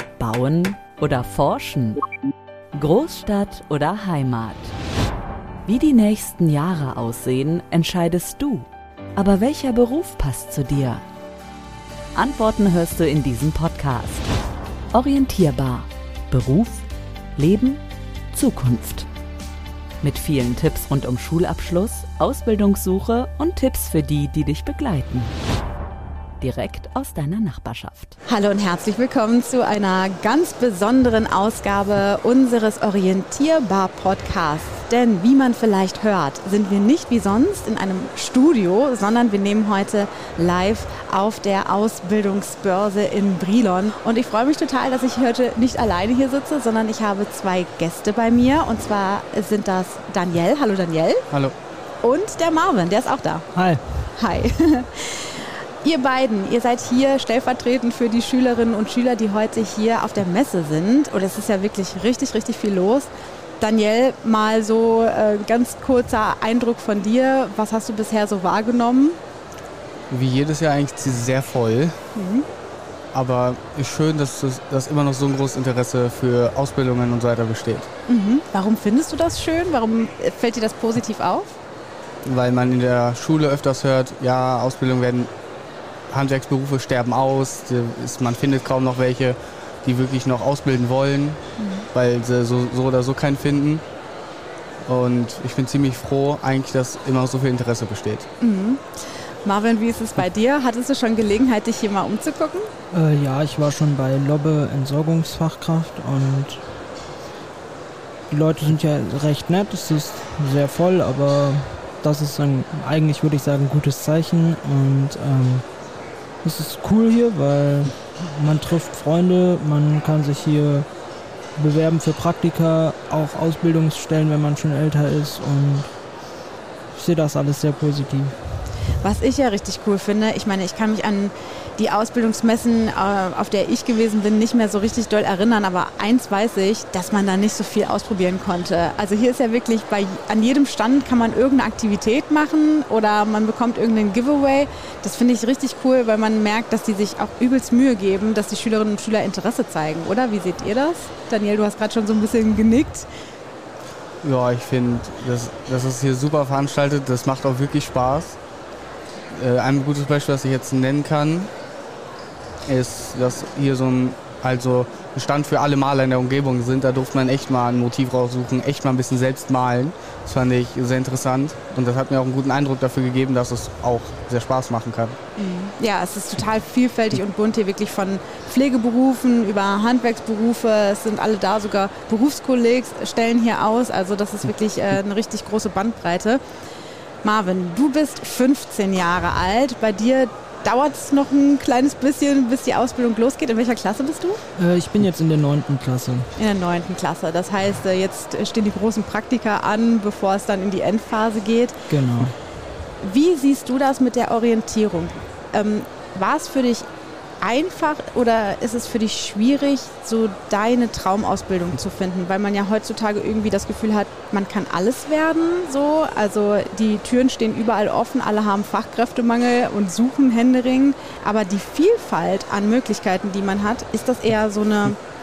Bauen oder forschen? Großstadt oder Heimat? Wie die nächsten Jahre aussehen, entscheidest du. Aber welcher Beruf passt zu dir? Antworten hörst du in diesem Podcast. Orientierbar. Beruf, Leben, Zukunft. Mit vielen Tipps rund um Schulabschluss, Ausbildungssuche und Tipps für die, die dich begleiten direkt aus deiner Nachbarschaft. Hallo und herzlich willkommen zu einer ganz besonderen Ausgabe unseres Orientierbar-Podcasts. Denn wie man vielleicht hört, sind wir nicht wie sonst in einem Studio, sondern wir nehmen heute live auf der Ausbildungsbörse in Brilon. Und ich freue mich total, dass ich heute nicht alleine hier sitze, sondern ich habe zwei Gäste bei mir. Und zwar sind das Daniel. Hallo Daniel. Hallo. Und der Marvin, der ist auch da. Hi. Hi. Ihr beiden, ihr seid hier stellvertretend für die Schülerinnen und Schüler, die heute hier auf der Messe sind. Und es ist ja wirklich richtig, richtig viel los. Daniel, mal so äh, ganz kurzer Eindruck von dir. Was hast du bisher so wahrgenommen? Wie jedes Jahr eigentlich sehr voll. Mhm. Aber ist schön, dass, das, dass immer noch so ein großes Interesse für Ausbildungen und so weiter besteht. Mhm. Warum findest du das schön? Warum fällt dir das positiv auf? Weil man in der Schule öfters hört, ja, Ausbildungen werden Handwerksberufe sterben aus, man findet kaum noch welche, die wirklich noch ausbilden wollen, mhm. weil sie so, so, oder so keinen finden. Und ich bin ziemlich froh, eigentlich, dass immer so viel Interesse besteht. Mhm. Marvin, wie ist es bei dir? Hattest du schon Gelegenheit, dich hier mal umzugucken? Äh, ja, ich war schon bei Lobbe Entsorgungsfachkraft und die Leute sind ja recht nett. Es ist sehr voll, aber das ist ein, eigentlich, würde ich sagen, ein gutes Zeichen. Und ähm, es ist cool hier, weil man trifft Freunde, man kann sich hier bewerben für Praktika, auch Ausbildungsstellen, wenn man schon älter ist und ich sehe das alles sehr positiv. Was ich ja richtig cool finde, ich meine, ich kann mich an die Ausbildungsmessen, äh, auf der ich gewesen bin, nicht mehr so richtig doll erinnern. Aber eins weiß ich, dass man da nicht so viel ausprobieren konnte. Also hier ist ja wirklich bei, an jedem Stand kann man irgendeine Aktivität machen oder man bekommt irgendeinen Giveaway. Das finde ich richtig cool, weil man merkt, dass die sich auch übelst Mühe geben, dass die Schülerinnen und Schüler Interesse zeigen, oder? Wie seht ihr das? Daniel, du hast gerade schon so ein bisschen genickt. Ja, ich finde, das, das ist hier super veranstaltet. Das macht auch wirklich Spaß. Äh, ein gutes Beispiel, das ich jetzt nennen kann, ist, dass hier so ein also Stand für alle Maler in der Umgebung sind. Da durfte man echt mal ein Motiv raussuchen, echt mal ein bisschen selbst malen. Das fand ich sehr interessant und das hat mir auch einen guten Eindruck dafür gegeben, dass es auch sehr Spaß machen kann. Mhm. Ja, es ist total vielfältig und bunt hier wirklich von Pflegeberufen über Handwerksberufe. Es sind alle da, sogar Berufskollegs stellen hier aus. Also das ist wirklich äh, eine richtig große Bandbreite. Marvin, du bist 15 Jahre alt. Bei dir dauert es noch ein kleines bisschen, bis die Ausbildung losgeht. In welcher Klasse bist du? Äh, ich bin jetzt in der neunten Klasse. In der neunten Klasse. Das heißt, äh, jetzt stehen die großen Praktika an, bevor es dann in die Endphase geht. Genau. Wie siehst du das mit der Orientierung? Ähm, war es für dich einfach oder ist es für dich schwierig, so deine Traumausbildung zu finden? Weil man ja heutzutage irgendwie das Gefühl hat, man kann alles werden. So. Also die Türen stehen überall offen, alle haben Fachkräftemangel und suchen Händering. Aber die Vielfalt an Möglichkeiten, die man hat, ist das eher so eine,